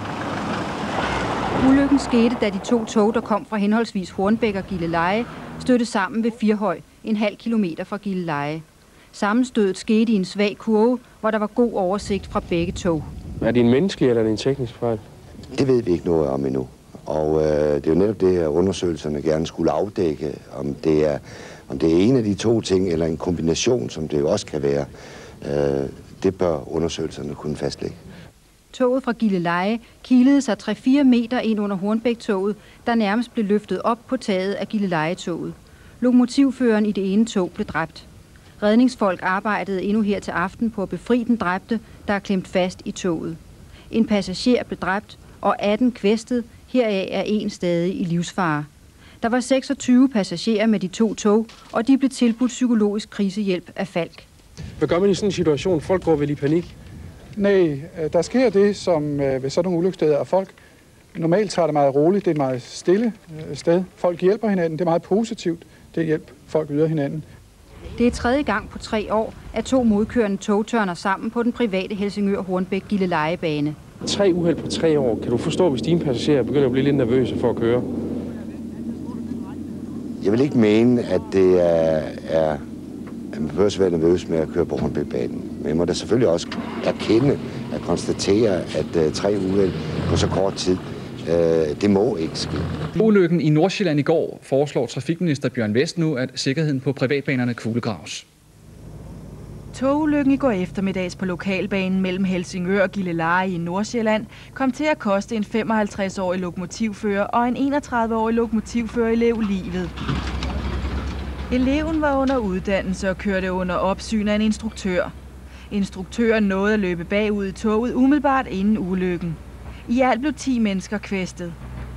Ulykken skete, da de to tog, der kom fra henholdsvis Hornbæk og Gilleleje, støtte sammen ved Firhøj, en halv kilometer fra Gilleleje. Sammenstødet skete i en svag kurve, hvor der var god oversigt fra begge tog. Er det en menneskelig eller en teknisk fejl? Det ved vi ikke noget om endnu. Og øh, det er jo netop det, her undersøgelserne gerne skulle afdække, om det, er, om det er en af de to ting, eller en kombination, som det jo også kan være. Øh, det bør undersøgelserne kunne fastlægge. Toget fra Gilleleje kilede sig 3-4 meter ind under Hornbæk-toget, der nærmest blev løftet op på taget af Gilleleje-toget. Lokomotivføreren i det ene tog blev dræbt. Redningsfolk arbejdede endnu her til aften på at befri den dræbte, der er klemt fast i toget. En passager blev dræbt, og 18 kvæstet, heraf er en stadig i livsfare. Der var 26 passagerer med de to tog, og de blev tilbudt psykologisk krisehjælp af Falk. Hvad gør man i sådan en situation? Folk går vel i panik? Nej, øh, der sker det, som øh, ved sådan nogle ulykkessteder, at folk normalt tager det meget roligt. Det er et meget stille øh, sted. Folk hjælper hinanden. Det er meget positivt, det hjælp, folk yder hinanden. Det er tredje gang på tre år, at to modkørende tog tørner sammen på den private Helsingør Hornbæk Gillelejebane. Tre uheld på tre år. Kan du forstå, hvis dine passagerer begynder at blive lidt nervøse for at køre? Jeg vil ikke mene, at det er, er at man behøver være nervøs med at køre på Hornbækbanen. Men jeg må da selvfølgelig også erkende at konstatere, at uh, tre uheld på så kort tid, uh, det må ikke ske. Ulykken i Nordsjælland i går foreslår trafikminister Bjørn Vest nu, at sikkerheden på privatbanerne kuglegraves. Togulykken i går eftermiddags på lokalbanen mellem Helsingør og Gilleleje i Nordsjælland kom til at koste en 55-årig lokomotivfører og en 31-årig lokomotivførerelev livet. Eleven var under uddannelse og kørte under opsyn af en instruktør. Instruktøren nåede at løbe bagud i toget umiddelbart inden ulykken. I alt blev 10 mennesker kvæstet.